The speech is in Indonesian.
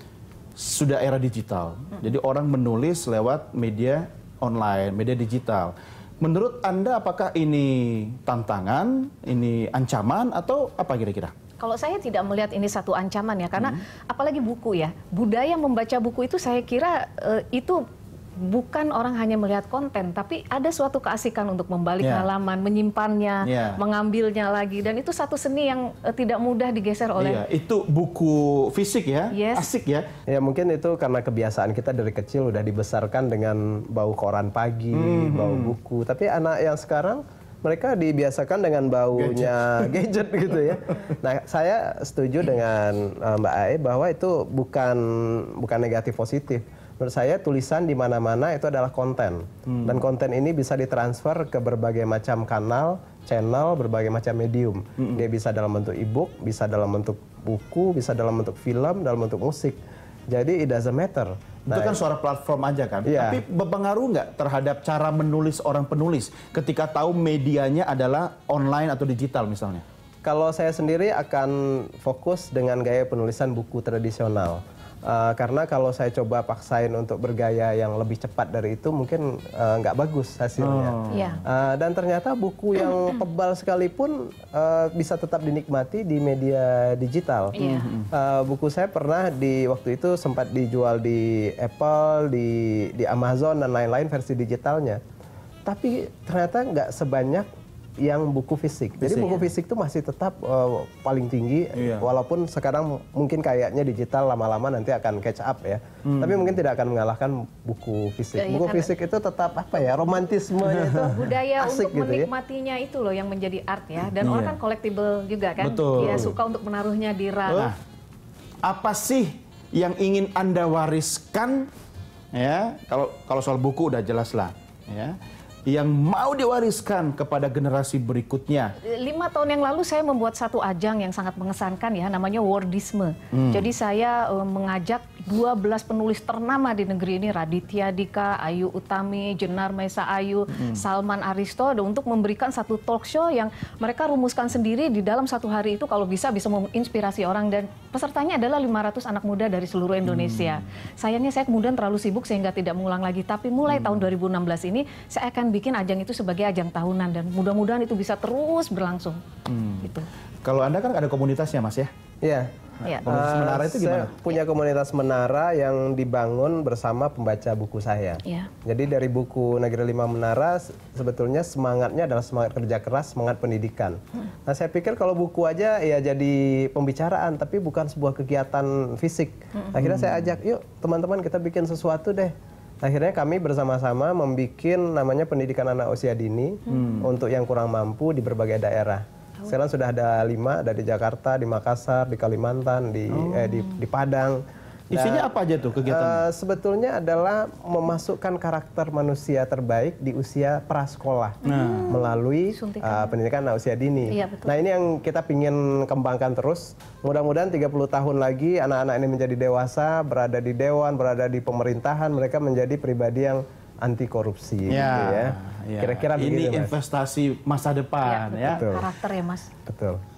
sudah era digital. Jadi orang menulis lewat media online, media digital. Menurut Anda apakah ini tantangan, ini ancaman atau apa kira-kira? Kalau saya tidak melihat ini satu ancaman ya, karena hmm. apalagi buku ya, budaya membaca buku itu saya kira uh, itu bukan orang hanya melihat konten, tapi ada suatu keasikan untuk membalik yeah. halaman, menyimpannya, yeah. mengambilnya lagi, dan itu satu seni yang uh, tidak mudah digeser oleh. Yeah. Itu buku fisik ya, yes. asik ya. Ya mungkin itu karena kebiasaan kita dari kecil udah dibesarkan dengan bau koran pagi, mm -hmm. bau buku. Tapi anak yang sekarang mereka dibiasakan dengan baunya gadget, gadget gitu ya. Nah, saya setuju dengan uh, Mbak Ae bahwa itu bukan bukan negatif positif menurut saya tulisan di mana-mana itu adalah konten hmm. dan konten ini bisa ditransfer ke berbagai macam kanal, channel, berbagai macam medium. Hmm. Dia bisa dalam bentuk e-book, bisa dalam bentuk buku, bisa dalam bentuk film, dalam bentuk musik. Jadi it doesn't matter. Nah, itu kan suara platform aja kan. Iya. Tapi berpengaruh nggak terhadap cara menulis orang penulis ketika tahu medianya adalah online atau digital misalnya? Kalau saya sendiri akan fokus dengan gaya penulisan buku tradisional. Uh, karena kalau saya coba paksain untuk bergaya yang lebih cepat dari itu mungkin uh, nggak bagus hasilnya. Oh. Yeah. Uh, dan ternyata buku yang tebal sekalipun uh, bisa tetap dinikmati di media digital. Yeah. Uh, buku saya pernah di waktu itu sempat dijual di Apple, di di Amazon dan lain-lain versi digitalnya. Tapi ternyata nggak sebanyak yang buku fisik. Jadi buku fisik itu masih tetap uh, paling tinggi, iya. walaupun sekarang mungkin kayaknya digital lama-lama nanti akan catch up ya. Hmm. Tapi mungkin tidak akan mengalahkan buku fisik. Ya, buku kan fisik itu tetap apa ya, romantisme itu budaya asik untuk gitu ya. menikmatinya ya. itu loh yang menjadi art ya. Dan iya. orang kan collectible juga kan. Betul. Dia suka untuk menaruhnya di rak. Nah, apa sih yang ingin anda wariskan? Ya, kalau kalau soal buku udah jelas lah. Ya yang mau diwariskan kepada generasi berikutnya. Lima tahun yang lalu saya membuat satu ajang yang sangat mengesankan ya, namanya Wordisme. Hmm. Jadi saya uh, mengajak 12 penulis ternama di negeri ini, Raditya Dika, Ayu Utami, Jenar Maisa Ayu, hmm. Salman Aristo, untuk memberikan satu talk show yang mereka rumuskan sendiri di dalam satu hari itu kalau bisa bisa menginspirasi orang dan pesertanya adalah 500 anak muda dari seluruh Indonesia. Hmm. Sayangnya saya kemudian terlalu sibuk sehingga tidak mengulang lagi, tapi mulai hmm. tahun 2016 ini saya akan bikin ajang itu sebagai ajang tahunan dan mudah-mudahan itu bisa terus berlangsung. Hmm. Gitu. Kalau Anda kan ada komunitasnya Mas ya? Iya. Ya. Komunitas uh, Menara itu gimana? Saya punya komunitas Menara yang dibangun bersama pembaca buku saya. Ya. Jadi dari buku Negeri Lima Menara sebetulnya semangatnya adalah semangat kerja keras, semangat pendidikan. Hmm. Nah saya pikir kalau buku aja ya jadi pembicaraan, tapi bukan sebuah kegiatan fisik. Hmm. Akhirnya saya ajak, yuk teman-teman kita bikin sesuatu deh Akhirnya kami bersama-sama membuat namanya pendidikan anak usia dini hmm. untuk yang kurang mampu di berbagai daerah. Sekarang sudah ada lima dari Jakarta, di Makassar, di Kalimantan, di oh. eh, di, di Padang. Isinya nah, apa aja tuh kegiatan? Uh, sebetulnya adalah memasukkan karakter manusia terbaik di usia prasekolah nah. melalui uh, pendidikan nah, usia dini. Iya, betul. Nah ini yang kita ingin kembangkan terus. Mudah-mudahan 30 tahun lagi anak-anak ini menjadi dewasa, berada di dewan, berada di pemerintahan, mereka menjadi pribadi yang anti korupsi. Ya, gitu ya. ya. Kira-kira ini begitu, investasi masa depan ya. Betul. ya. Karakter ya mas. Betul.